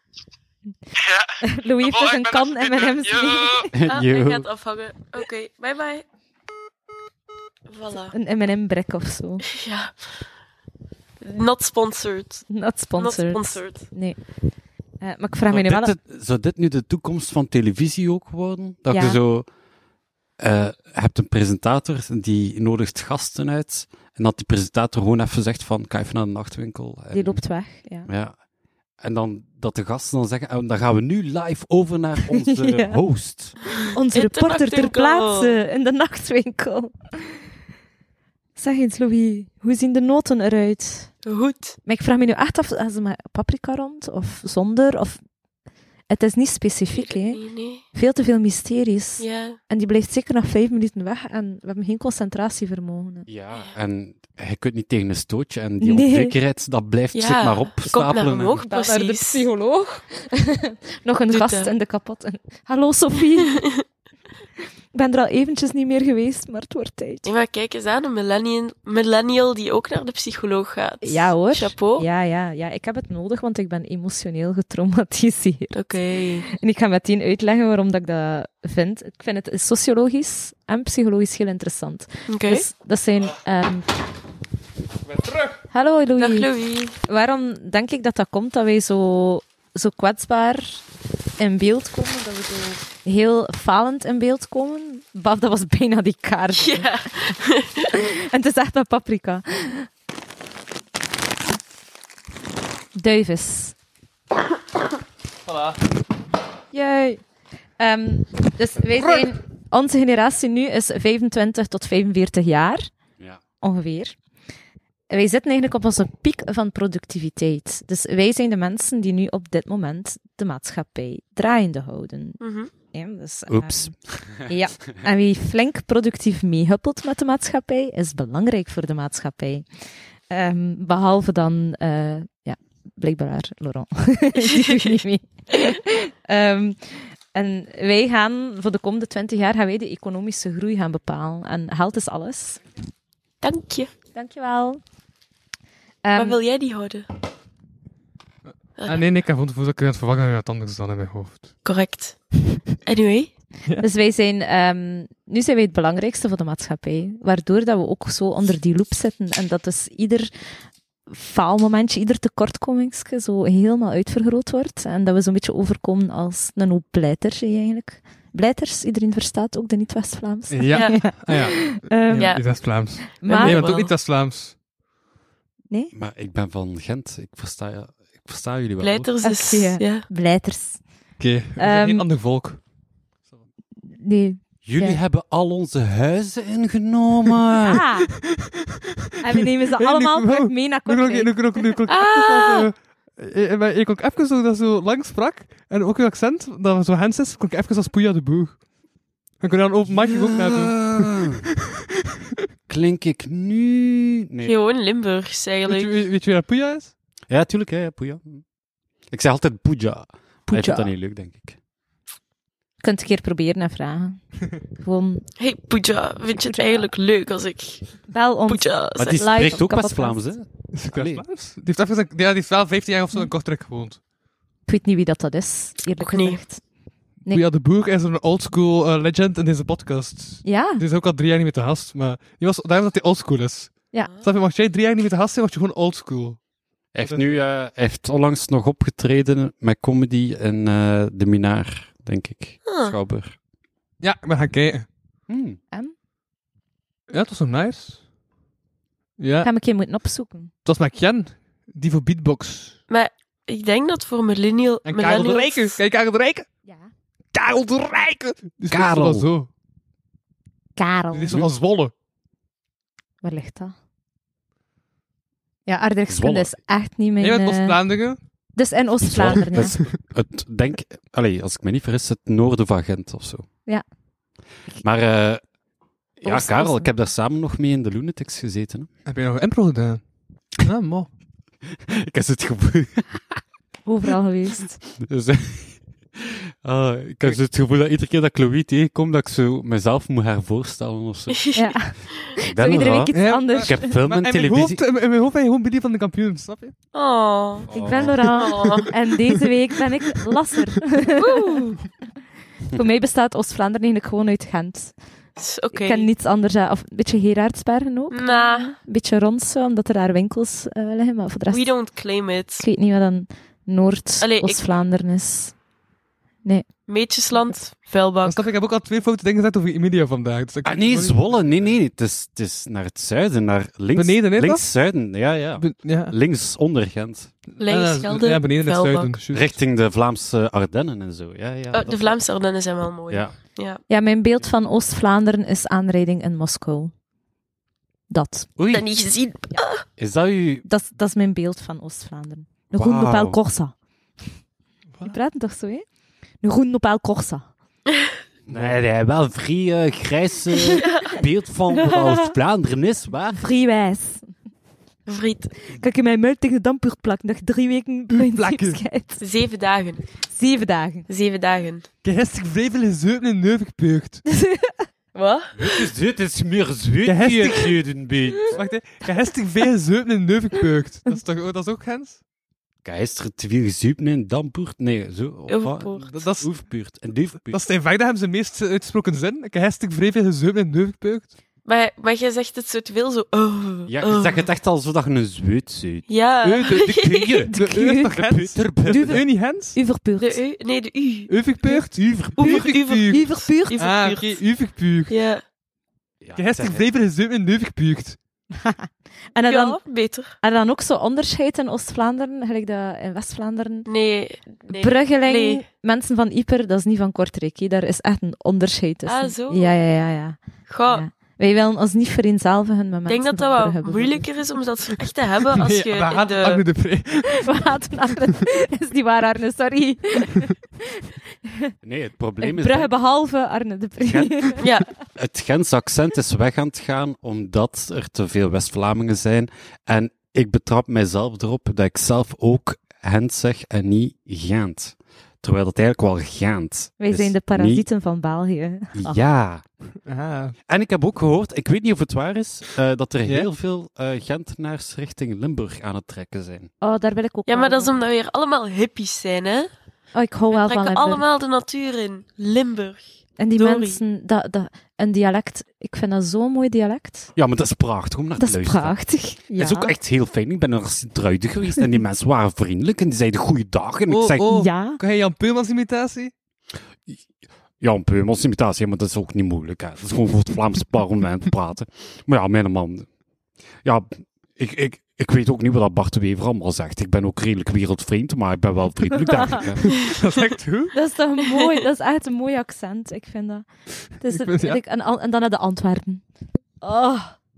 Ja. Louis heeft Oh, dus ik een ben kan even binnen. M&M's mee. Ja. Ah, Yo. ik ga het afhangen. Oké, bye bye. Voilà. Een M&M-brek of zo. Ja. Not sponsored. Not sponsored. Not sponsored. Nee. Eh, maar ik vraag me Zou nu wel... dit, de- zou dit nu de toekomst van televisie ook worden? Dat Ja. je zo eh, hebt een presentator die nodigt gasten uit en dat die presentator gewoon even zegt van ga even naar de nachtwinkel. En- Die loopt weg, ja. Ja. En dan dat de gasten dan zeggen, en dan gaan we nu live over naar onze Ja. host. Onze In de reporter ter nachtwinkel. plaatse in de nachtwinkel. Zeg eens, Louis, hoe zien de noten eruit? Goed. Maar ik vraag me nu echt af, als ze met paprika rond of zonder? Of... Het is niet specifiek, hè? Nee, nee. Veel te veel mysteries. Ja. En die blijft zeker nog vijf minuten weg en we hebben geen concentratievermogen. Ja, en je kunt niet tegen een stootje en die Nee. onzekerheid, dat blijft zich maar Komt naar opstapelen. omhoog, Bel naar de precies. psycholoog. nog een Doet eh. gast dat. in de kapot. Hallo, Sophie. ik ben er al eventjes niet meer geweest, maar het wordt tijd. Nee, maar kijk eens aan, een millennial, millennial die ook naar de psycholoog gaat. Ja hoor. Chapeau. Ja, ja, ja, ik heb het nodig, want ik ben emotioneel getraumatiseerd. Oké. En ik ga meteen uitleggen waarom dat ik dat vind. Ik vind het sociologisch en psychologisch heel interessant. Oké. Dus dat zijn... ehm, ben terug. Hallo Louis. Dag Louis. Waarom denk ik dat dat komt, dat wij zo, zo kwetsbaar in beeld komen? Dat we zo heel falend in beeld komen? Baf, dat was bijna die kaart. Ja. En het is echt met paprika. Duivis. Voilà. Jee. Ehm, dus wij zijn, onze generatie nu is 25 tot 45 jaar, Ja. ongeveer. En Wij zitten eigenlijk op onze piek van productiviteit. Dus wij zijn de mensen die nu op dit moment de maatschappij draaiende houden. Mhm. Ja, dus, ehm, Oeps. ja, en wie flink productief meehuppelt met de maatschappij, is belangrijk voor de maatschappij. Ehm, behalve dan, eh, ja, blijkbaar Laurent. Die doet niet mee. Ehm, en wij gaan, voor de komende 20 jaar, gaan wij de economische groei gaan bepalen. En geld is alles. Dank je. Dankjewel. Waar Ehm wil jij die houden? Ah, nee, nee, ik heb gewoon het gevoel dat ik het vervangen uit anders dan in mijn hoofd. Correct. Anyway. Dus wij zijn, ehm, nu zijn wij het belangrijkste voor de maatschappij. Waardoor dat we ook zo onder die loep zitten. En dat dus ieder faalmomentje, ieder tekortkomingsje zo helemaal uitvergroot wordt. En dat we zo'n beetje overkomen als een hoop blijters hè, eigenlijk. Blijters, iedereen verstaat, ook de niet-West-Vlaams. Ja. Ja. Ah, ja. Ehm, Ja. Niet West-Vlaams. Maar, Nee, Nee, maar ook wel. niet West-Vlaams. nee, Maar ik ben van Gent, ik versta, ik versta jullie wel. hoor. Leiders is... Oké. Ja. blijters. Oké, we zijn Ehm, geen ander volk. Nee, Jullie Ja. hebben al onze huizen ingenomen. Ah. En we nemen ze Hey, allemaal Nico, terug mee naar Nu klonk, nu Kortrijk. klonk, nu klonk. Ah. Ik eh, maar ik klonk even zo dat zo lang sprak. En ook uw accent, dat zo Hens is, klonk even als Poeja de Boer. En kon je dan open mic ook naar doen. Klink ik nu? Nee. Gewoon Weet Limburgs, je, eigenlijk. weet je wie dat Poeja is? Ja, tuurlijk, hè, Poeja. Ik zeg altijd Poeja. Hij Poeja. vindt dat niet leuk, denk ik. Je kunt een keer proberen en vragen. Gewoon Hey, Pooja, vind je het eigenlijk leuk als ik bel ons. Pooja Maar zeg? die Live spreekt op ook de best Vlaams, hè? Is het Klaas Allee. Vlaams? Die heeft, even, zijn- ja, die heeft wel 15 jaar of zo in Kortrijk gewoond. Ik weet niet wie dat, dat is, eerlijk Ook niet. gezegd. Nee. Poeja de Boer is een oldschool eh, legend in deze podcast. Ja, Die is ook al drie jaar niet meer te gast, maar die was, daarom dat hij oldschool is. Ja. Snap je, mag jij drie jaar niet meer te gast zijn, word je gewoon oldschool. Hij heeft, nu, eh, hij heeft onlangs nog opgetreden met comedy in eh, De Minaar, denk ik. Ah. Schouwburg. Ja, we gaan kijken. Hmm. Ja, het was zo nice. Ja, Eh. ga ik een keer moeten opzoeken. het was met Jen, die voor beatbox. Ik denk dat voor millennial... En Karel de Rijken. Kijk, Karel de Rijken. Ja. Karel de Rijken. Die speelt Karel. wel zo. Karel. Die is van Zwolle. Waar ligt dat? Ja, aardrijkskunde Zwolle. is echt niet mijn... Jij bent eh, Oost-Vlaanderen. Dus in Oost-Vlaanderen, Dat ja. is het, denk, allee, als ik me niet vergis, het noorden van Gent of zo. Ja. Maar eh, ja, Oost- Karel, Oost- ik heb daar samen nog mee in de Lunatics gezeten. Hè? Heb je nog een impro gedaan? Ja, mo. Ik heb het gevoel... Overal geweest. Dus, eh, ah, ik heb het gevoel dat iedere keer dat ik Chloe tegenkom, dat ik zo mezelf moet hervoorstellen of zo. Ja. Ik Zo ben er iedere wel. week iets Ja, anders. Ik heb film Maar in en mijn, televisie... Ah, hoofd, in, mijn- in mijn hoofd ben je gewoon Billy van de kampioen, snap je? Oh. Ik ben Laurent. Oh. En deze week ben ik lasser. Voor mij bestaat Oost-Vlaanderen eigenlijk gewoon uit Gent. Is Oké. Mm. Ik ken niets anders. eh, Of een beetje Gerardsbergen ook. Nah, Een beetje rond zo, omdat er daar winkels eh, liggen. Maar voor de rest, we don't claim ik it. weet niet wat een Allee, ik- Noord-Oost-Vlaanderen is. Meetjesland, Maar vuilbak. snap je, ik heb ook al twee foute dingen gezegd over Emilia vandaag. Dus ik- Ah nee, Zwolle. Nee, nee. Het is, het is naar het zuiden. Naar links, Beneden, hè, toch? links zuiden. Ja, ja. Be- Ja. Links onder Gent. Leeg Schelde, Ja, beneden in het vuilbak. zuiden. juist. Richting de Vlaamse Ardennen en zo. Ja, ja. Oh, dat- de Vlaamse Ardennen zijn wel mooi. Ja. Ja, mijn beeld van Oost-Vlaanderen is aanrijding in Moskou. Dat. Ik Oei, heb dat niet gezien. is dat uw... Dat, is- dat is mijn beeld van Oost-Vlaanderen. Een Wauw. goed Nopel Corsa. Die praten toch zo, hè? Een goed Nopel Corsa. Nee, nee, wel een vrij eh, grijs eh, beeld van wat Oost-Vlaanderen is, waar? Vrijwijs. Vriend, Kan ik mijn muil tegen de dampuur plakken? Nog drie weken bij scheet. zeven dagen. Zeven dagen. Zeven dagen. Ik heb gisteren vrevel gezeupen in Neuvengepeugd. Wat? Dit is meer zuid Ja, hier, Zuidenbeet. Wacht, hè. Ik heb gisteren veel gezeupen in Neuvengepeugd. Dat is toch ook- dat is ook Gens? Geister te veel gezuipen in Dampoort? Nee, zo. of wat? Overpoort. Dat, dat is Oefpuurt. En Duifpuurt. Dat is in feite hem zijn meest uitgesproken zin. Ik heb hartstikke vrij veel gezeupen en neufpeukt. Maar, maar jij zegt het zo te veel, zo... Oh, Ja, oh. je zegt het Ah. echt al zodat je een zweet Oh, zuid. Ja. Eu, Eh, de- de Knieën. De eu toch Gens? Putterbutten. Dus De eu niet Gens? U verpuurt. De U? Nee, de U. Uverpeukt? Oever- Uverpeukt. U verpuurt. Die Ah, verpuurt. oké, uverpeukt. Ja, Ja, Ik heb hartstikke vrij veel gezeupen en neufpeukt. En ja, dan, en beter. dan ook zo onderscheid in Oost-Vlaanderen, gelijk dat in West-Vlaanderen. Nee. nee. Bruggeling, Nee. mensen van Ieper, dat is niet van Kortrijk. hè. Daar is echt een onderscheid tussen. Ah, zo. Ja, ja, ja. ja. Goh, Ja. Wij willen ons niet vereenzelvigen met ik mensen denk dat van dat Brugge, wel moeilijker is om dat soort echt te hebben als Nee, je we in hadden Arno de... de Pre. bijvoorbeeld. We hadden Arne. is die waar, Arne? Sorry. Nee, het probleem is... Brugge behalve Arne de Pre. Ja, Het Gentse accent is weg aan het gaan omdat er te veel West-Vlamingen zijn. En ik betrap mijzelf erop dat ik zelf ook Gent zeg en niet Gent. Terwijl het eigenlijk wel Gent Wij is. zijn de parasieten van België. Niet- Ah. Ja. Ah, En ik heb ook gehoord, ik weet niet of het waar is, eh, dat er Ja? heel veel eh, Gentenaars richting Limburg aan het trekken zijn. Oh, daar wil ik ook ja, maar wel dat is van. omdat we hier allemaal hippies zijn, hè. Oh, ik hou wel We van trekken Limburg. allemaal de natuur in. Limburg. En die Sorry. mensen, dat, dat, een dialect, ik vind dat zo'n mooi dialect. Ja, maar dat is prachtig om naar Dat te is luisteren. prachtig. Ja. Dat is ook echt heel fijn. Ik ben naar Sint-Truiden geweest en die mensen waren vriendelijk en die zeiden goeiedag. En ik Oh, zei, oh. Ja. Kan jij Jan Peulmans imitatie? Ja, een Peumans imitatie, maar dat is ook niet moeilijk. Hè. Dat is gewoon voor het Vlaamse parlement praten. Maar ja, mijn man. Ja, ik, ik, ik weet ook niet wat dat Bart de Wever allemaal zegt. Ik ben ook redelijk wereldvriend, maar ik ben wel vriendelijk, denk ik. hè. Dat is echt goed. Dat is toch mooi? Dat is echt een mooi accent, ik vind dat. Het is Ik vind- ja. ik- en, al- en dan naar de Antwerpen. Oh,